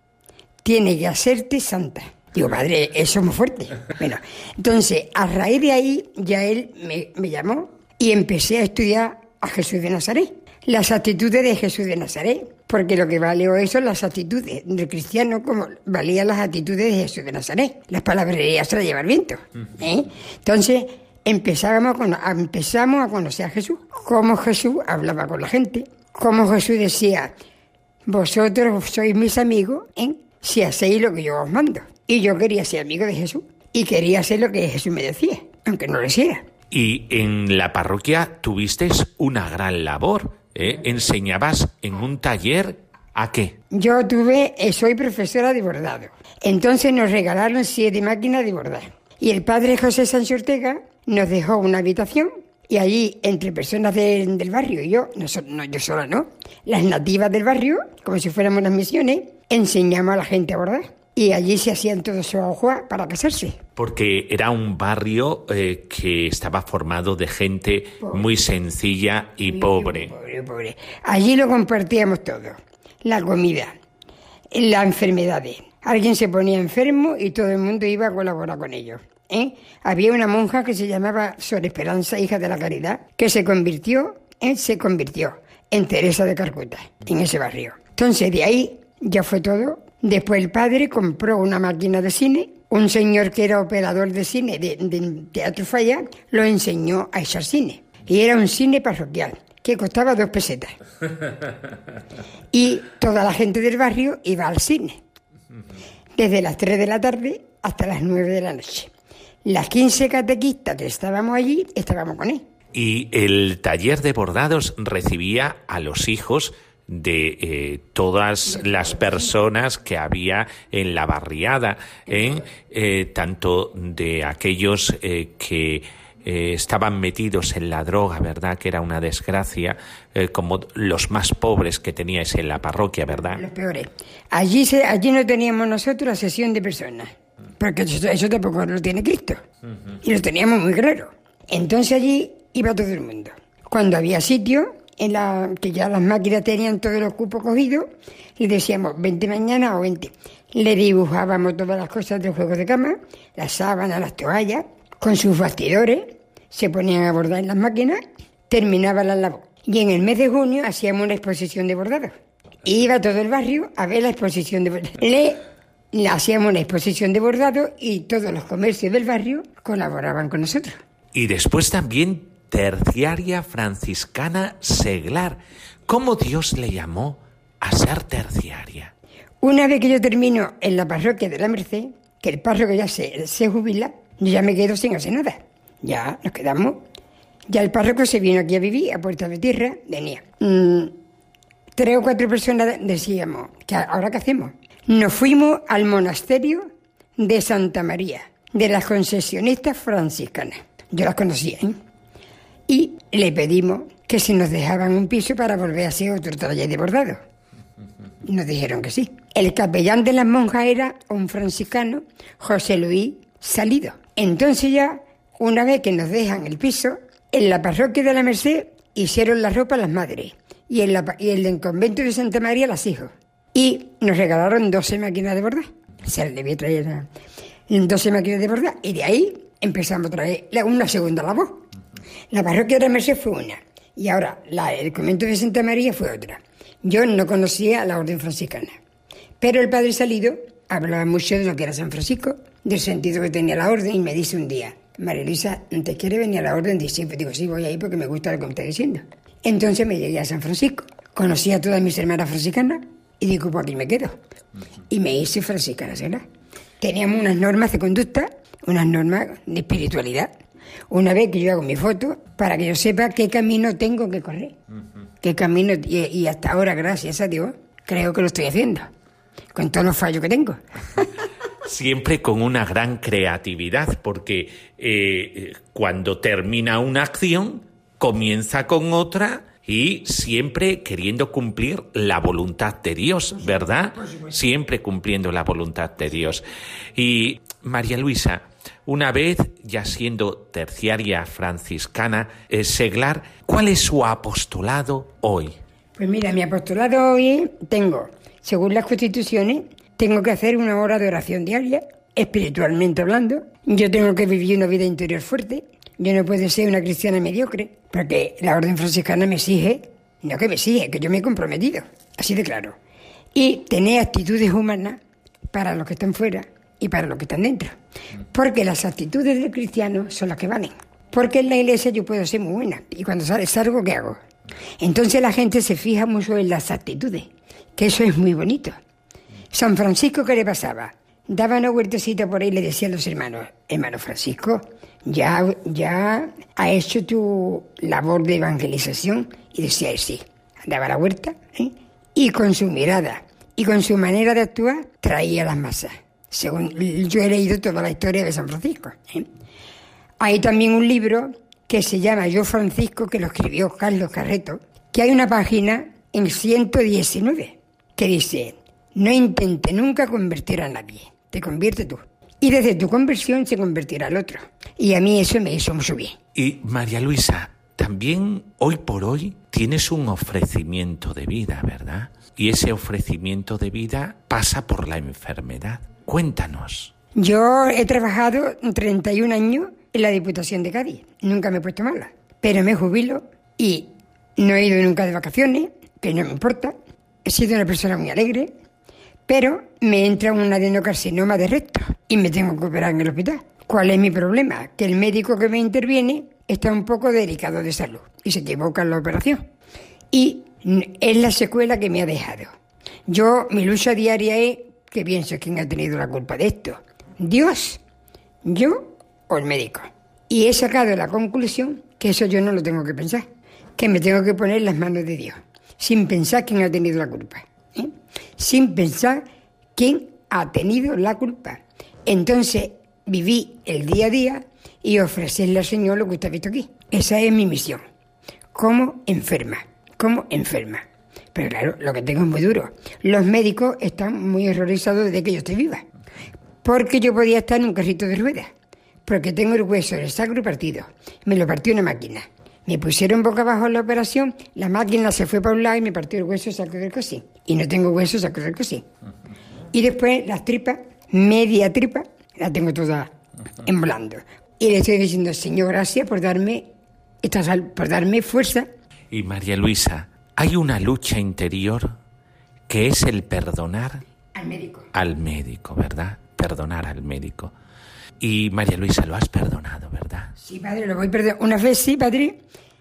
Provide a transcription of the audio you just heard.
tiene que hacerte santa. Digo, padre, eso es muy fuerte. Bueno, entonces, a raíz de ahí, ya él me, me llamó y empecé a estudiar a Jesús de Nazaret las actitudes de Jesús de Nazaret, porque lo que vale hoy son las actitudes del cristiano como valían las actitudes de Jesús de Nazaret. Las palabrerías se las lleva el viento. ¿eh? Entonces empezábamos a, empezamos a conocer a Jesús, cómo Jesús hablaba con la gente, cómo Jesús decía, vosotros sois mis amigos ¿eh? si hacéis lo que yo os mando. Y yo quería ser amigo de Jesús y quería hacer lo que Jesús me decía, aunque no lo hiciera. Y en la parroquia tuviste una gran labor ¿eh? enseñabas en un taller a qué? Yo tuve, eh, soy profesora de bordado. Entonces nos regalaron siete máquinas de bordar. Y el padre José Sánchez Ortega nos dejó una habitación y allí, entre personas del barrio y yo, no, yo sola no, las nativas del barrio, como si fuéramos las misiones, enseñamos a la gente a bordar y allí se hacían todos sus aguas para casarse. Porque era un barrio eh, que estaba formado de gente muy sencilla y pobre. pobre. Pobre, Allí lo compartíamos todo. La comida, las enfermedades. Alguien se ponía enfermo y todo el mundo iba a colaborar con ellos. ¿eh? Había una monja que se llamaba Sor Esperanza, hija de la caridad, que se convirtió, ¿eh? se convirtió en Teresa de Carcuta, en ese barrio. Entonces de ahí ya fue todo Después el padre compró una máquina de cine. Un señor que era operador de cine de, Teatro Falla lo enseñó a echar cine. Y era un cine parroquial que costaba dos pesetas. Y toda la gente del barrio iba al cine. Desde las 3 de la tarde hasta las 9 de la noche. Las 15 catequistas que estábamos allí, estábamos con él. Y el taller de bordados recibía a los hijos de eh, todas las personas que había en la barriada, ¿eh? Eh, tanto de aquellos que estaban metidos en la droga, ¿verdad? Que era una desgracia, como los más pobres que teníais en la parroquia, ¿verdad? Los peores. Allí, se, allí no teníamos nosotros la sesión de personas, porque eso, tampoco lo tiene Cristo. Y lo teníamos muy claro. Entonces allí iba todo el mundo. Cuando había sitio, que ya las máquinas tenían todos los cupos cogidos, y decíamos 20 mañana o 20. Le dibujábamos todas las cosas del juego de cama, las sábanas, las toallas, con sus bastidores, se ponían a bordar en las máquinas, terminaba la labor. Y en el mes de junio hacíamos una exposición de bordados. Iba todo el barrio a ver la exposición de bordados. Le, le hacíamos una exposición de bordados y todos los comercios del barrio colaboraban con nosotros. Y después también terciaria franciscana seglar. ¿Cómo Dios le llamó a ser terciaria? Una vez que yo termino en la parroquia de la Merced, que el párroco ya se, se jubila, yo ya me quedo sin hacer nada. Ya nos quedamos. Ya el párroco se vino aquí a vivir, a Puerta de Tierra, venía. Mm, tres o cuatro personas decíamos, ¿ahora qué hacemos? Nos fuimos al monasterio de Santa María, de las concesionistas franciscanas. Yo las conocía, ¿eh? Y le pedimos que si nos dejaban un piso para volver a hacer otro taller de bordado. Nos dijeron que sí. El capellán de las monjas era un franciscano, José Luis Salido. Entonces ya, una vez que nos dejan el piso, en la parroquia de la Merced hicieron la ropa las madres y en, la, y en el convento de Santa María las hijos. Y nos regalaron 12 máquinas de bordar. Se les debía traer 12 máquinas de bordar y de ahí empezamos a traer una segunda labor. La parroquia de Merced fue una y ahora la, el convento de Santa María fue otra. Yo no conocía la orden franciscana, pero el padre Salido hablaba mucho de lo que era San Francisco, del sentido que tenía la orden y me dice un día, María Luisa, ¿te quiere venir a la orden? Dice, digo, sí, voy ahí porque me gusta lo que me está diciendo. Entonces me llegué a San Francisco, conocí a todas mis hermanas franciscanas y digo, pues aquí me quedo. Y me hice franciscana, ¿verdad? Teníamos unas normas de conducta, unas normas de espiritualidad. Una vez que yo hago mi foto, para que yo sepa qué camino tengo que correr. Qué camino, y hasta ahora, gracias a Dios, creo que lo estoy haciendo. Con todos los fallos que tengo. siempre con una gran creatividad, porque eh, cuando termina una acción, comienza con otra y siempre queriendo cumplir la voluntad de Dios, ¿verdad? Siempre cumpliendo la voluntad de Dios. Y María Luisa, una vez ya siendo terciaria franciscana, eh, seglar, ¿cuál es su apostolado hoy? Pues mira, mi apostolado hoy tengo, según las constituciones, tengo que hacer una hora de oración diaria, espiritualmente hablando. Yo tengo que vivir una vida interior fuerte. Yo no puedo ser una cristiana mediocre, porque la orden franciscana me exige, no que me exige, que yo me he comprometido, así de claro. Y tener actitudes humanas para los que están fuera y para los que están dentro. Porque las actitudes del cristiano son las que valen. Porque en la iglesia yo puedo ser muy buena y cuando salgo, ¿qué hago? Entonces la gente se fija mucho en las actitudes, que eso es muy bonito. San Francisco, ¿qué le pasaba? Daba una vueltecita por ahí y le decía a los hermanos, hermano Francisco, ya, ya ha hecho tu labor de evangelización. Y decía sí, daba la vuelta ¿eh? y con su mirada y con su manera de actuar traía las masas. Según yo he leído toda la historia de San Francisco. ¿eh? Hay también un libro que se llama Yo Francisco, que lo escribió Carlos Carreto, que hay una página en 119 que dice, no intente nunca convertir a nadie, te convierte tú. Y desde tu conversión se convertirá el otro. Y a mí eso me hizo mucho bien. Y María Luisa, también hoy por hoy tienes un ofrecimiento de vida, ¿verdad? Y ese ofrecimiento de vida pasa por la enfermedad. Cuéntanos. Yo he trabajado 31 años en la Diputación de Cádiz. Nunca me he puesto mala. Pero me jubilo y no he ido nunca de vacaciones, que no me importa. He sido una persona muy alegre, pero me entra un adenocarcinoma de recto y me tengo que operar en el hospital. ¿Cuál es mi problema? Que el médico que me interviene está un poco delicado de salud y se equivoca en la operación. Y es la secuela que me ha dejado. Yo, mi lucha diaria es que pienso quién ha tenido la culpa de esto. Dios, yo o el médico. Y he sacado la conclusión que eso yo no lo tengo que pensar, que me tengo que poner en las manos de Dios, sin pensar quién ha tenido la culpa. ¿eh? sin pensar quién ha tenido la culpa. Entonces viví el día a día y ofrecerle al Señor lo que usted ha visto aquí. Esa es mi misión. Como enferma, como enferma. Pero claro, lo que tengo es muy duro. Los médicos están muy horrorizados desde que yo estoy viva. Porque yo podía estar en un carrito de ruedas. Porque tengo el hueso del sacro partido. Me lo partió una máquina. Me pusieron boca abajo en la operación, la máquina se fue para un lado y me partió el hueso sacro del cosí. Y no tengo hueso sacro del cosí. Y después las tripas, media tripa, la tengo toda en blando. Y le estoy diciendo, Señor, gracias por darme, por darme fuerza. Y María Luisa, hay una lucha interior que es el perdonar al médico. Al médico, ¿verdad? Perdonar al médico. Y María Luisa, lo has perdonado, ¿verdad? Sí, padre, lo voy perdonando. Una vez sí, padre.